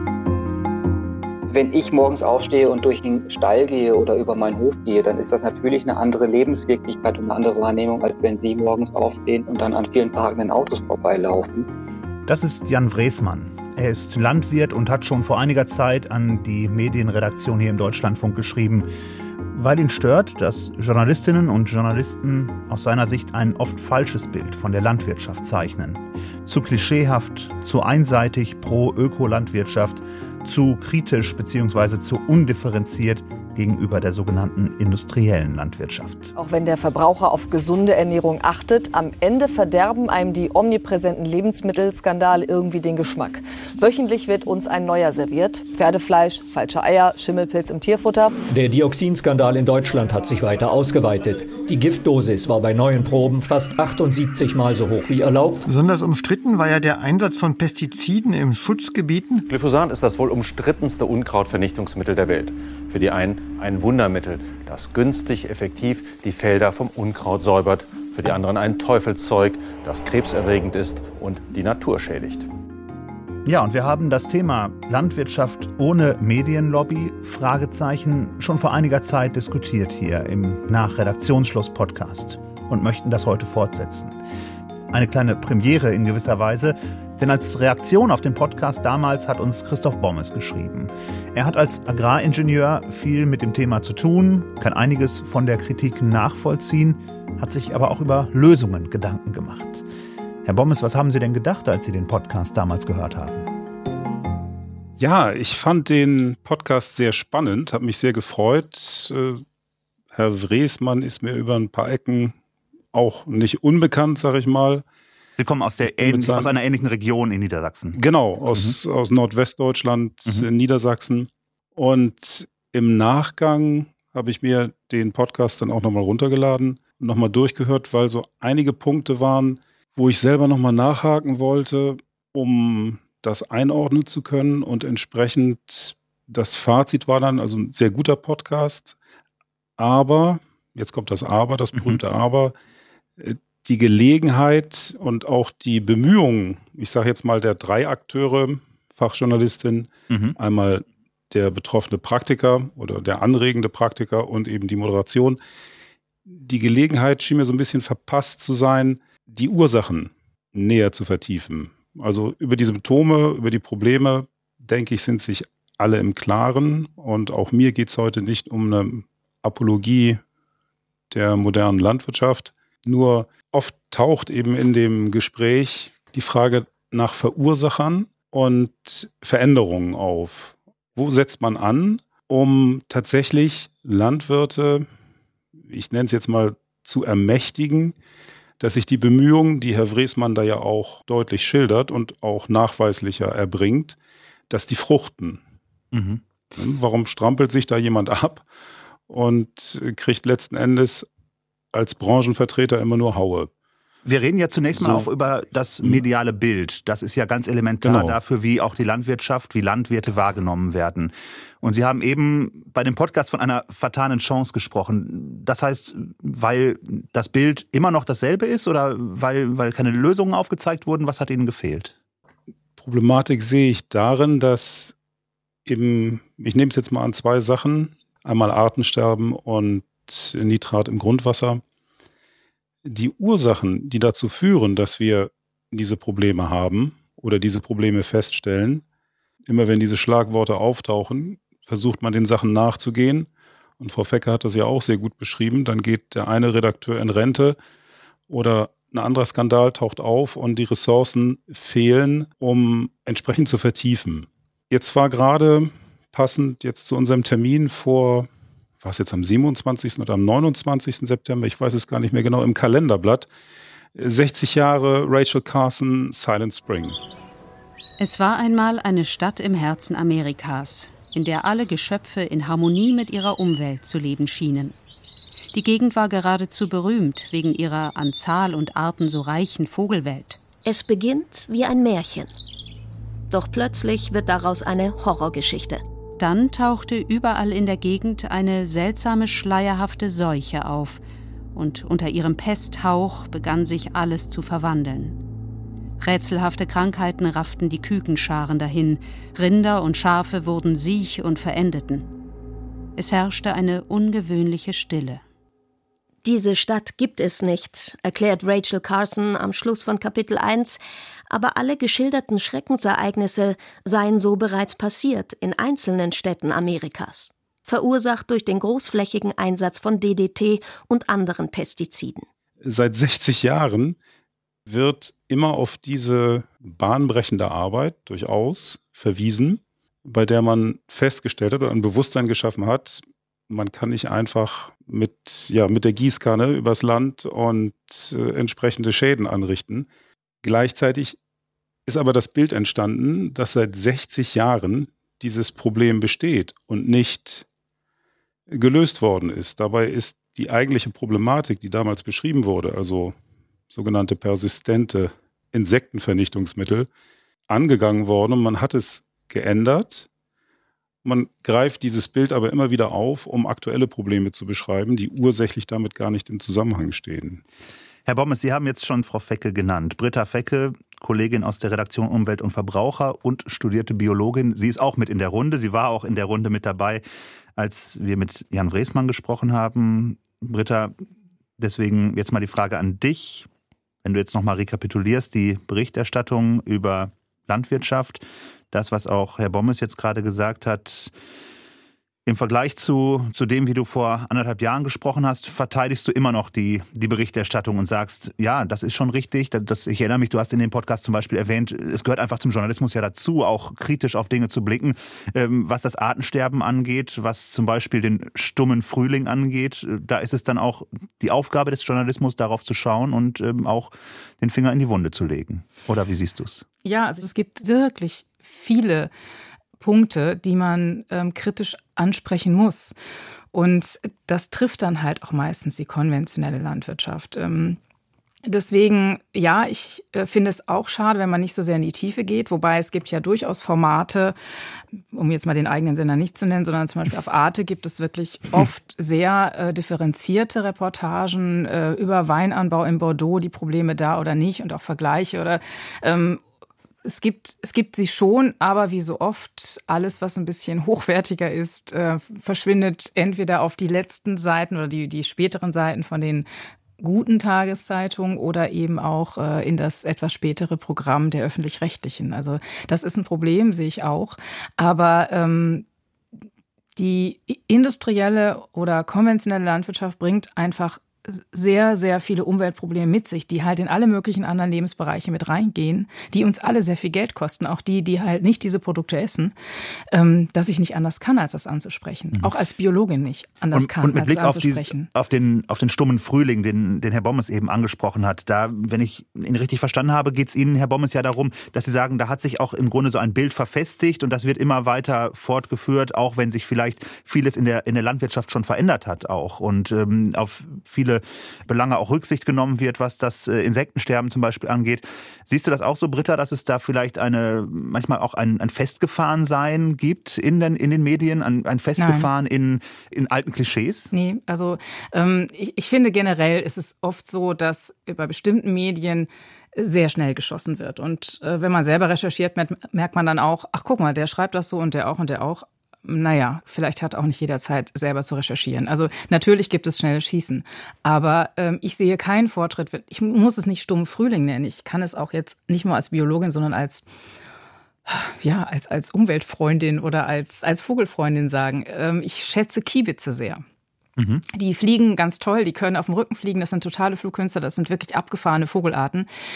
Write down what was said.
Wenn ich morgens aufstehe und durch den Stall gehe oder über meinen Hof gehe, dann ist das natürlich eine andere Lebenswirklichkeit und eine andere Wahrnehmung, als wenn Sie morgens aufstehen und dann an vielen parkenden Autos vorbeilaufen. Das ist Jan Wresmann. Er ist Landwirt und hat schon vor einiger Zeit an die Medienredaktion hier im Deutschlandfunk geschrieben weil ihn stört, dass Journalistinnen und Journalisten aus seiner Sicht ein oft falsches Bild von der Landwirtschaft zeichnen. Zu klischeehaft, zu einseitig pro Ökolandwirtschaft, zu kritisch bzw. zu undifferenziert gegenüber der sogenannten industriellen Landwirtschaft. Auch wenn der Verbraucher auf gesunde Ernährung achtet, am Ende verderben einem die omnipräsenten Lebensmittelskandale irgendwie den Geschmack. Wöchentlich wird uns ein neuer serviert. Pferdefleisch, falsche Eier, Schimmelpilz im Tierfutter. Der Dioxinskandal in Deutschland hat sich weiter ausgeweitet. Die Giftdosis war bei neuen Proben fast 78 Mal so hoch wie erlaubt. Besonders umstritten war ja der Einsatz von Pestiziden im Schutzgebieten. Glyphosat ist das wohl umstrittenste Unkrautvernichtungsmittel der Welt. Für die einen ein Wundermittel, das günstig, effektiv die Felder vom Unkraut säubert. Für die anderen ein Teufelszeug, das krebserregend ist und die Natur schädigt. Ja, und wir haben das Thema Landwirtschaft ohne Medienlobby Fragezeichen schon vor einiger Zeit diskutiert hier im Nachredaktionsschluss-Podcast und möchten das heute fortsetzen. Eine kleine Premiere in gewisser Weise, denn als Reaktion auf den Podcast damals hat uns Christoph Bommes geschrieben. Er hat als Agraringenieur viel mit dem Thema zu tun, kann einiges von der Kritik nachvollziehen, hat sich aber auch über Lösungen Gedanken gemacht. Herr Bommes, was haben Sie denn gedacht, als Sie den Podcast damals gehört haben? Ja, ich fand den Podcast sehr spannend, habe mich sehr gefreut. Äh, Herr Wresmann ist mir über ein paar Ecken auch nicht unbekannt, sage ich mal. Sie kommen aus, der ähnlich, aus einer ähnlichen Region in Niedersachsen. Genau, aus, mhm. aus Nordwestdeutschland, mhm. in Niedersachsen. Und im Nachgang habe ich mir den Podcast dann auch nochmal runtergeladen und nochmal durchgehört, weil so einige Punkte waren, wo ich selber nochmal nachhaken wollte, um das einordnen zu können. Und entsprechend das Fazit war dann, also ein sehr guter Podcast. Aber, jetzt kommt das Aber, das mhm. berühmte mhm. Aber, äh, die Gelegenheit und auch die Bemühungen, ich sage jetzt mal der drei Akteure, Fachjournalistin, mhm. einmal der betroffene Praktiker oder der anregende Praktiker und eben die Moderation. Die Gelegenheit schien mir so ein bisschen verpasst zu sein, die Ursachen näher zu vertiefen. Also über die Symptome, über die Probleme, denke ich, sind sich alle im Klaren. Und auch mir geht es heute nicht um eine Apologie der modernen Landwirtschaft. Nur oft taucht eben in dem Gespräch die Frage nach Verursachern und Veränderungen auf. Wo setzt man an, um tatsächlich Landwirte, ich nenne es jetzt mal, zu ermächtigen, dass sich die Bemühungen, die Herr Wresmann da ja auch deutlich schildert und auch nachweislicher erbringt, dass die fruchten. Mhm. Warum strampelt sich da jemand ab und kriegt letzten Endes als Branchenvertreter immer nur haue. Wir reden ja zunächst mal so. auch über das mediale Bild. Das ist ja ganz elementar genau. dafür, wie auch die Landwirtschaft, wie Landwirte wahrgenommen werden. Und Sie haben eben bei dem Podcast von einer fatalen Chance gesprochen. Das heißt, weil das Bild immer noch dasselbe ist oder weil, weil keine Lösungen aufgezeigt wurden? Was hat Ihnen gefehlt? Problematik sehe ich darin, dass eben, ich nehme es jetzt mal an zwei Sachen, einmal Artensterben und Nitrat im Grundwasser. Die Ursachen, die dazu führen, dass wir diese Probleme haben oder diese Probleme feststellen, immer wenn diese Schlagworte auftauchen, versucht man den Sachen nachzugehen. Und Frau Fecker hat das ja auch sehr gut beschrieben. Dann geht der eine Redakteur in Rente oder ein anderer Skandal taucht auf und die Ressourcen fehlen, um entsprechend zu vertiefen. Jetzt war gerade passend jetzt zu unserem Termin vor war es jetzt am 27. oder am 29. September, ich weiß es gar nicht mehr genau, im Kalenderblatt. 60 Jahre Rachel Carson, Silent Spring. Es war einmal eine Stadt im Herzen Amerikas, in der alle Geschöpfe in Harmonie mit ihrer Umwelt zu leben schienen. Die Gegend war geradezu berühmt wegen ihrer an Zahl und Arten so reichen Vogelwelt. Es beginnt wie ein Märchen. Doch plötzlich wird daraus eine Horrorgeschichte. Dann tauchte überall in der Gegend eine seltsame schleierhafte Seuche auf und unter ihrem Pesthauch begann sich alles zu verwandeln. Rätselhafte Krankheiten rafften die Kükenscharen dahin, Rinder und Schafe wurden siech und verendeten. Es herrschte eine ungewöhnliche Stille. Diese Stadt gibt es nicht, erklärt Rachel Carson am Schluss von Kapitel 1, aber alle geschilderten Schreckensereignisse seien so bereits passiert in einzelnen Städten Amerikas, verursacht durch den großflächigen Einsatz von DDT und anderen Pestiziden. Seit 60 Jahren wird immer auf diese bahnbrechende Arbeit durchaus verwiesen, bei der man festgestellt hat oder ein Bewusstsein geschaffen hat, man kann nicht einfach mit, ja, mit der Gießkanne übers Land und äh, entsprechende Schäden anrichten. Gleichzeitig ist aber das Bild entstanden, dass seit 60 Jahren dieses Problem besteht und nicht gelöst worden ist. Dabei ist die eigentliche Problematik, die damals beschrieben wurde, also sogenannte persistente Insektenvernichtungsmittel, angegangen worden und man hat es geändert. Man greift dieses Bild aber immer wieder auf, um aktuelle Probleme zu beschreiben, die ursächlich damit gar nicht im Zusammenhang stehen. Herr Bommes, Sie haben jetzt schon Frau Fecke genannt. Britta Fecke, Kollegin aus der Redaktion Umwelt und Verbraucher und studierte Biologin. Sie ist auch mit in der Runde. Sie war auch in der Runde mit dabei, als wir mit Jan Wresmann gesprochen haben. Britta, deswegen jetzt mal die Frage an dich. Wenn du jetzt nochmal rekapitulierst, die Berichterstattung über Landwirtschaft, das, was auch Herr Bommes jetzt gerade gesagt hat, im Vergleich zu, zu dem, wie du vor anderthalb Jahren gesprochen hast, verteidigst du immer noch die, die Berichterstattung und sagst, ja, das ist schon richtig. Das, das, ich erinnere mich, du hast in dem Podcast zum Beispiel erwähnt, es gehört einfach zum Journalismus ja dazu, auch kritisch auf Dinge zu blicken, ähm, was das Artensterben angeht, was zum Beispiel den stummen Frühling angeht. Da ist es dann auch die Aufgabe des Journalismus, darauf zu schauen und ähm, auch den Finger in die Wunde zu legen. Oder wie siehst du es? Ja, also es gibt wirklich viele Punkte, die man ähm, kritisch ansprechen muss. Und das trifft dann halt auch meistens die konventionelle Landwirtschaft. Ähm, Deswegen, ja, ich äh, finde es auch schade, wenn man nicht so sehr in die Tiefe geht. Wobei es gibt ja durchaus Formate, um jetzt mal den eigenen Sender nicht zu nennen, sondern zum Beispiel auf Arte gibt es wirklich oft sehr äh, differenzierte Reportagen äh, über Weinanbau in Bordeaux, die Probleme da oder nicht und auch Vergleiche oder ähm, es gibt, es gibt sie schon, aber wie so oft, alles, was ein bisschen hochwertiger ist, äh, verschwindet entweder auf die letzten Seiten oder die, die späteren Seiten von den guten Tageszeitungen oder eben auch äh, in das etwas spätere Programm der öffentlich-rechtlichen. Also das ist ein Problem, sehe ich auch. Aber ähm, die industrielle oder konventionelle Landwirtschaft bringt einfach sehr, sehr viele Umweltprobleme mit sich, die halt in alle möglichen anderen Lebensbereiche mit reingehen, die uns alle sehr viel Geld kosten, auch die, die halt nicht diese Produkte essen, ähm, dass ich nicht anders kann, als das anzusprechen. Mhm. Auch als Biologin nicht anders und, kann. Und mit Blick auf, dieses, auf, den, auf den stummen Frühling, den, den Herr Bommes eben angesprochen hat, da, wenn ich ihn richtig verstanden habe, geht es Ihnen, Herr Bommes, ja darum, dass Sie sagen, da hat sich auch im Grunde so ein Bild verfestigt und das wird immer weiter fortgeführt, auch wenn sich vielleicht vieles in der, in der Landwirtschaft schon verändert hat auch und ähm, auf viele Belange auch Rücksicht genommen wird, was das äh, Insektensterben zum Beispiel angeht. Siehst du das auch so, Britta, dass es da vielleicht eine, manchmal auch ein, ein Festgefahrensein gibt in den, in den Medien, ein, ein Festgefahren in, in alten Klischees? Nee, also ähm, ich, ich finde generell ist es oft so, dass bei bestimmten Medien sehr schnell geschossen wird. Und äh, wenn man selber recherchiert, merkt man dann auch, ach guck mal, der schreibt das so und der auch und der auch naja, vielleicht hat auch nicht jeder Zeit, selber zu recherchieren. Also natürlich gibt es schnelle Schießen, aber ähm, ich sehe keinen Fortschritt. Ich muss es nicht stumm Frühling nennen. Ich kann es auch jetzt nicht nur als Biologin, sondern als ja, als, als Umweltfreundin oder als, als Vogelfreundin sagen. Ähm, ich schätze Kiebitze sehr. Mhm. Die fliegen ganz toll, die können auf dem Rücken fliegen, das sind totale Flugkünstler, das sind wirklich abgefahrene Vogelarten.